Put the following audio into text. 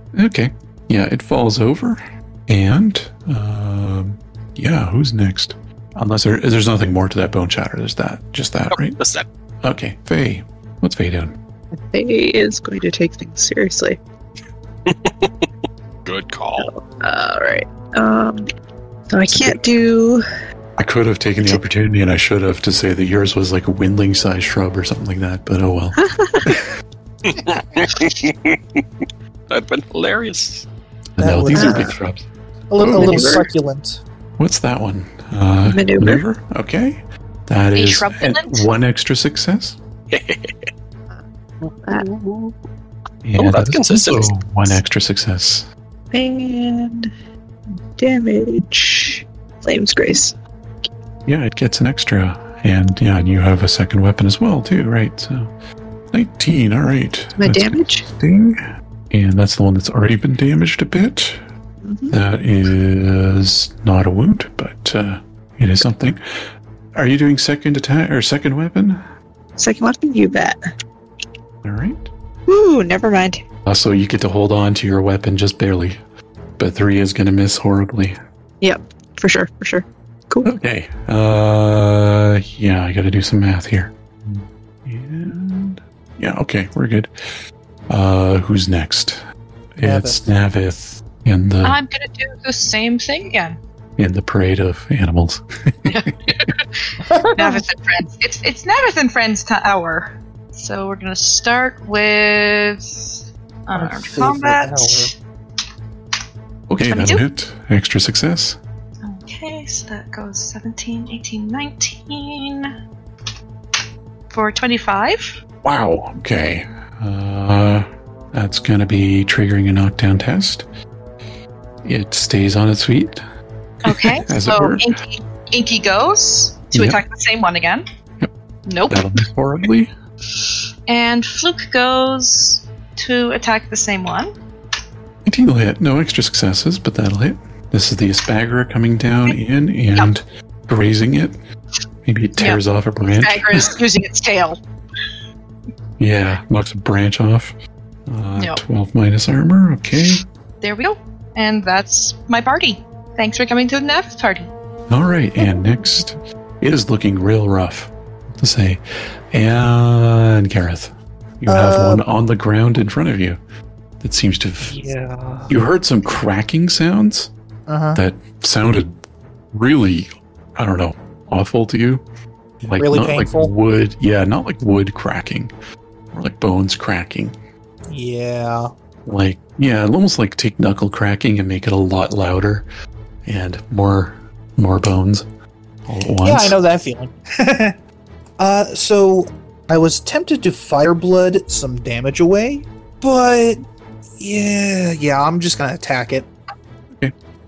Okay. Yeah, it falls over. And, um, yeah, who's next? Unless there, there's nothing more to that bone shatter. There's that. Just that, right? That's that. Okay. Faye. What's Faye doing? Faye is going to take things seriously. Good call. All right. Um, so I can't do. I could have taken the opportunity and I should have to say that yours was like a windling sized shrub or something like that, but oh well. That'd been hilarious. That no, would- these are Ah. big shrubs. A little, Oh, a little Maneuver. succulent. What's that one? Uh, Maneuver. Okay. That A is shrub an- plant? one extra success. that. Yeah, that's that is consistent. also One extra success. And damage. Flames Grace. Yeah, it gets an extra. And yeah, and you have a second weapon as well, too, right? So 19, all right. My That's damage? interesting. And that's the one that's already been damaged a bit. Mhm. That is not a wound, but uh, it is something. Are you doing second attack or second weapon? Second weapon, you bet. All right. Ooh, never mind. Uh, so you get to hold on to your weapon just barely. But three is going to miss horribly. For sure, for sure. Cool. Okay. Uh, yeah, I got to do some math here. And yeah, okay, we're good. Uh, who's next? It's Navith in the I'm gonna do the same thing again. in the parade of animals. Navith and friends. It's it's Navith and friends to hour. So we're gonna start with Our unarmed favorite combat. Okay, that'll 22? hit. Extra success. Okay, so that goes 17, 18, 19 for 25. Wow. Okay. Uh, that's gonna be triggering a knockdown test. It stays on its feet. Okay, As it so were. 18, Inky goes to Yep. attack the same one again. Nope. That'll miss horribly. And Fluke goes to attack the same one. 19 will hit. No extra successes, but that'll hit. This is the Aspagora coming down in and grazing it. Maybe it tears off a branch. Dagger is using its tail. Yeah, knocks a branch off. Uh, Yep. 12 minus armor. Okay. There we go. And that's my party. Thanks for coming to the Nev party. All right, and next, it is looking real rough to say. And Gareth, you have Uh, one on the ground in front of you that seems to. F- Yeah. you heard some cracking sounds Uh huh. that sounded really, I don't know, awful to you. Like Really not painful? like wood. Yeah, not like wood cracking, or like bones cracking. Yeah. Like yeah, almost like take knuckle cracking and make it a lot louder, and more more bones all at once. Yeah, I know that feeling. uh, so I was tempted to fireblood some damage away, but yeah, yeah, I'm just gonna attack it.